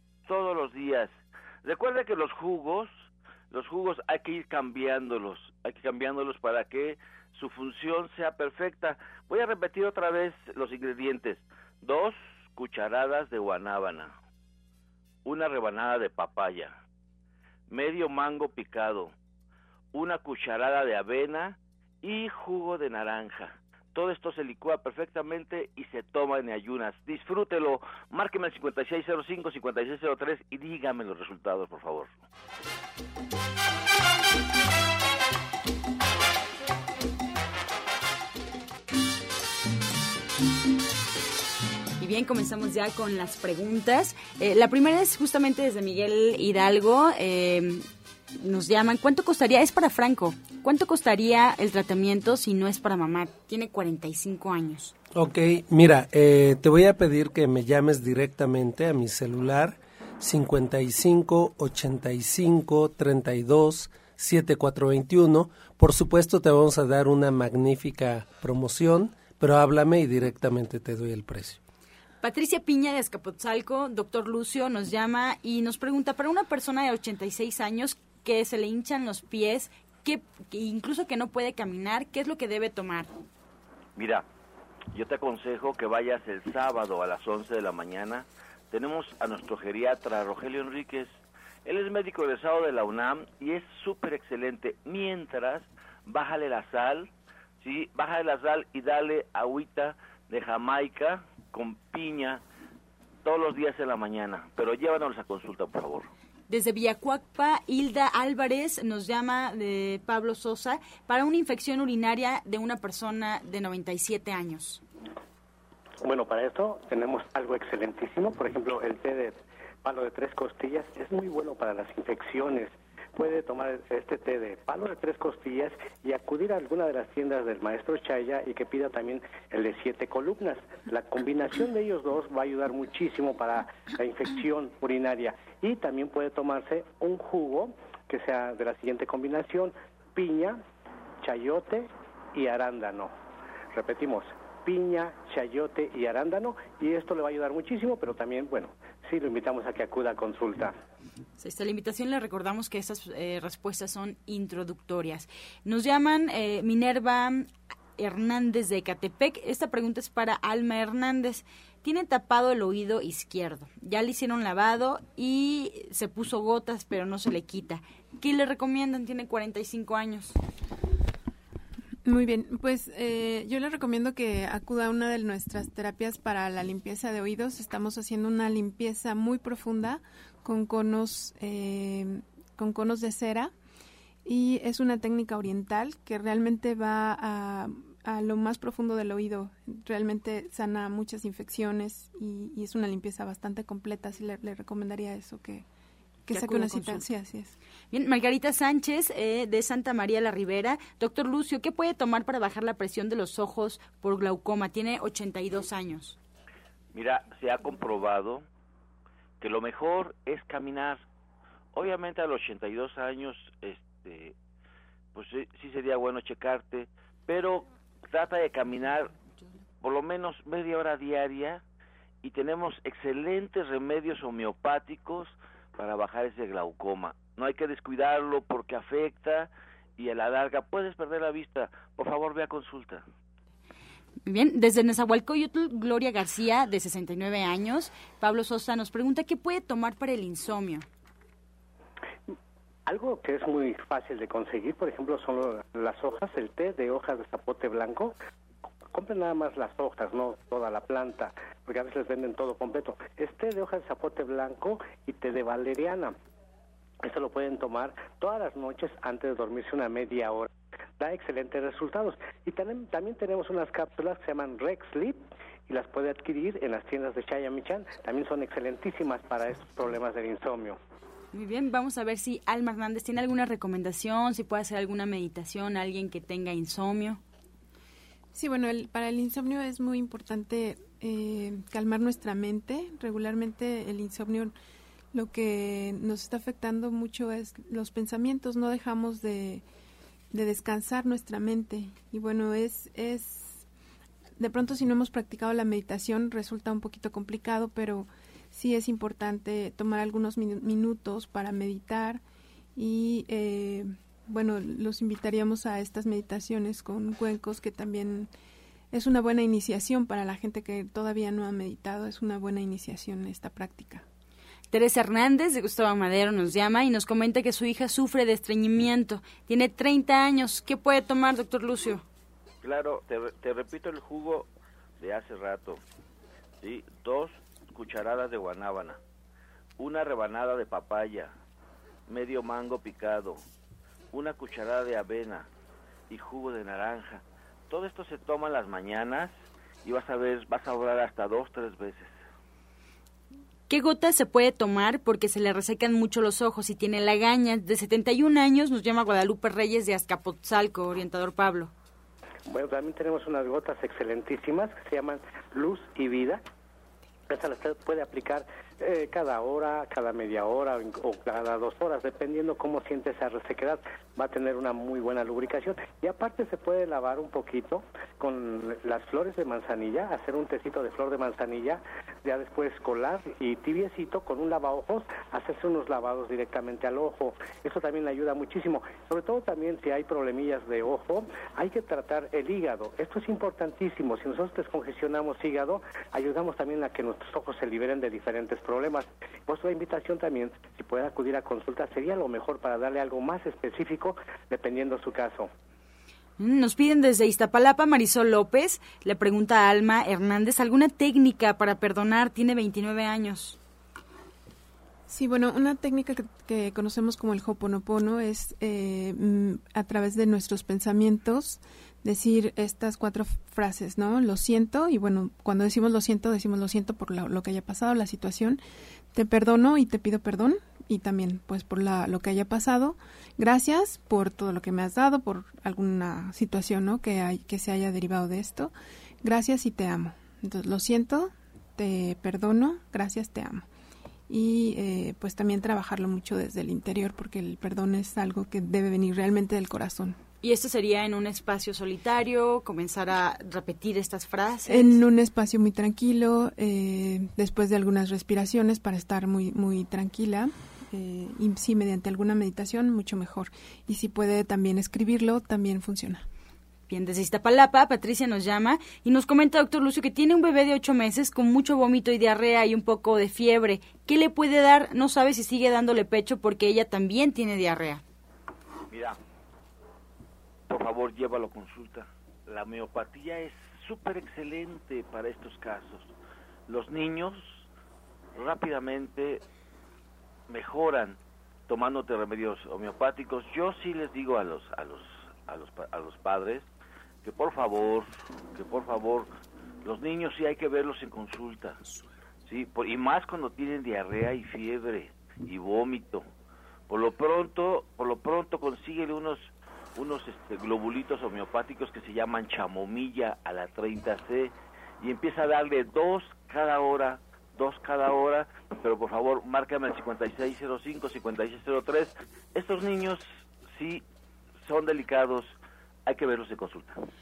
todos los días Recuerde que los jugos, los jugos hay que ir cambiándolos, hay que cambiándolos para que su función sea perfecta. Voy a repetir otra vez los ingredientes. Dos cucharadas de guanábana, una rebanada de papaya, medio mango picado, una cucharada de avena y jugo de naranja. Todo esto se licúa perfectamente y se toma en ayunas. Disfrútelo. Márqueme al 5605-5603 y dígame los resultados, por favor. Y bien, comenzamos ya con las preguntas. Eh, la primera es justamente desde Miguel Hidalgo. Eh, nos llaman, ¿cuánto costaría? Es para Franco. ¿Cuánto costaría el tratamiento si no es para mamá? Tiene 45 años. Ok, mira, eh, te voy a pedir que me llames directamente a mi celular 55 85 32 7421. Por supuesto, te vamos a dar una magnífica promoción, pero háblame y directamente te doy el precio. Patricia Piña de Escapotzalco, doctor Lucio, nos llama y nos pregunta, para una persona de 86 años que se le hinchan los pies, que, incluso que no puede caminar, ¿qué es lo que debe tomar? Mira, yo te aconsejo que vayas el sábado a las 11 de la mañana. Tenemos a nuestro geriatra Rogelio Enríquez. Él es médico egresado de la UNAM y es súper excelente. Mientras, bájale la sal, ¿sí? Bájale la sal y dale agüita de Jamaica con piña todos los días en la mañana. Pero llévanos a consulta, por favor. Desde Villacuacpa, Hilda Álvarez nos llama de Pablo Sosa para una infección urinaria de una persona de 97 años. Bueno, para esto tenemos algo excelentísimo. Por ejemplo, el té de palo de tres costillas es muy bueno para las infecciones puede tomar este té de palo de tres costillas y acudir a alguna de las tiendas del maestro Chaya y que pida también el de siete columnas. La combinación de ellos dos va a ayudar muchísimo para la infección urinaria y también puede tomarse un jugo que sea de la siguiente combinación, piña, chayote y arándano. Repetimos, piña, chayote y arándano y esto le va a ayudar muchísimo, pero también, bueno, sí lo invitamos a que acuda a consulta. Esta la invitación le recordamos que estas eh, respuestas son introductorias. Nos llaman eh, Minerva Hernández de Catepec. Esta pregunta es para Alma Hernández. Tiene tapado el oído izquierdo. Ya le hicieron lavado y se puso gotas, pero no se le quita. ¿Qué le recomiendan? Tiene 45 años. Muy bien, pues eh, yo le recomiendo que acuda a una de nuestras terapias para la limpieza de oídos. Estamos haciendo una limpieza muy profunda con conos, eh, con conos de cera y es una técnica oriental que realmente va a, a, lo más profundo del oído. Realmente sana muchas infecciones y, y es una limpieza bastante completa. Así le, le recomendaría eso que, que saque una cita. Sí, así es. Bien, Margarita Sánchez eh, de Santa María la Ribera. Doctor Lucio, ¿qué puede tomar para bajar la presión de los ojos por glaucoma? Tiene 82 años. Mira, se ha comprobado que lo mejor es caminar. Obviamente a los 82 años, este, pues sí, sería bueno checarte, pero trata de caminar por lo menos media hora diaria y tenemos excelentes remedios homeopáticos para bajar ese glaucoma. No hay que descuidarlo porque afecta y a la larga puedes perder la vista. Por favor, ve a consulta. Bien, desde Nezahualcóyotl, Gloria García, de 69 años. Pablo Sosa nos pregunta qué puede tomar para el insomnio. Algo que es muy fácil de conseguir, por ejemplo, son las hojas, el té de hojas de zapote blanco. Compren nada más las hojas, no toda la planta, porque a veces venden todo completo. Es té de hojas de zapote blanco y té de valeriana. Esto lo pueden tomar todas las noches antes de dormirse una media hora da excelentes resultados. Y también, también tenemos unas cápsulas que se llaman Rex Sleep y las puede adquirir en las tiendas de Chaya Michan. También son excelentísimas para estos problemas del insomnio. Muy bien, vamos a ver si Alma Hernández tiene alguna recomendación, si puede hacer alguna meditación, alguien que tenga insomnio. Sí, bueno, el, para el insomnio es muy importante eh, calmar nuestra mente. Regularmente el insomnio lo que nos está afectando mucho es los pensamientos. No dejamos de, de descansar nuestra mente. Y bueno, es, es, de pronto si no hemos practicado la meditación resulta un poquito complicado, pero sí es importante tomar algunos minutos para meditar y eh, bueno, los invitaríamos a estas meditaciones con cuencos que también es una buena iniciación para la gente que todavía no ha meditado, es una buena iniciación esta práctica. Teresa Hernández de Gustavo Madero nos llama y nos comenta que su hija sufre de estreñimiento. Tiene 30 años. ¿Qué puede tomar, doctor Lucio? Claro, te, repito el jugo de hace rato. ¿sí? Dos cucharadas de guanábana, una rebanada de papaya, medio mango picado, una cucharada de avena y jugo de naranja. Todo esto se toma en las mañanas y vas a ver, vas a orar hasta dos, tres veces. ¿Qué gotas se puede tomar? Porque se le resecan mucho los ojos y tiene lagañas. De 71 años nos llama Guadalupe Reyes de Azcapotzalco, orientador Pablo. Bueno, también tenemos unas gotas excelentísimas que se llaman Luz y Vida. Esta la puede aplicar eh, cada hora, cada media hora o cada dos horas, dependiendo cómo siente esa resequedad, va a tener una muy buena lubricación. Y aparte se puede lavar un poquito con las flores de manzanilla, hacer un tecito de flor de manzanilla, ya después colar y tibiecito con un lavaojos, hacerse unos lavados directamente al ojo. Eso también le ayuda muchísimo. Sobre todo también si hay problemillas de ojo, hay que tratar el hígado. Esto es importantísimo. Si nosotros descongestionamos hígado, ayudamos también a que nuestros ojos se liberen de diferentes problemas. Pues la invitación también, si puede acudir a consulta, sería lo mejor para darle algo más específico dependiendo su caso. Nos piden desde Iztapalapa, Marisol López, le pregunta a Alma Hernández, ¿alguna técnica para perdonar? Tiene 29 años. Sí, bueno, una técnica que, conocemos como el Hoponopono es eh, mm, a través de nuestros pensamientos decir estas cuatro frases, ¿no? Lo siento, y bueno, cuando decimos lo siento, decimos lo siento por lo, que haya pasado, la situación, te perdono y te pido perdón, y también pues por la, lo que haya pasado, gracias por todo lo que me has dado, por alguna situación, ¿no? Que, hay, que se haya derivado de esto, gracias y te amo. Entonces, lo siento, te perdono, gracias, te amo. Y eh, pues también trabajarlo mucho desde el interior, porque el perdón es algo que debe venir realmente del corazón. ¿Y esto sería en un espacio solitario, comenzar a repetir estas frases? En un espacio muy tranquilo, eh, después de algunas respiraciones para estar muy, muy tranquila. Eh, y sí, mediante alguna meditación, mucho mejor. Y si puede también escribirlo, también funciona. Bien, desde Iztapalapa, Patricia nos llama y nos comenta, doctor Lucio, que tiene un bebé de ocho meses con mucho vómito y diarrea y un poco de fiebre. ¿Qué le puede dar? No sabe si sigue dándole pecho porque ella también tiene diarrea. Mira, por favor llévalo a consulta. La homeopatía es súper excelente para estos casos. Los niños rápidamente mejoran tomándote remedios homeopáticos. Yo sí les digo a los a los a los a los padres que por favor, que por favor los niños sí hay que verlos en consulta. Sí, y más cuando tienen diarrea y fiebre y vómito. Por lo pronto, por lo pronto consíguele unos unos este, globulitos homeopáticos que se llaman chamomilla a la 30C y empieza a darle dos cada hora, dos cada hora, pero por favor márcame el 5605, 5603. Estos niños sí son delicados, hay que verlos de consulta.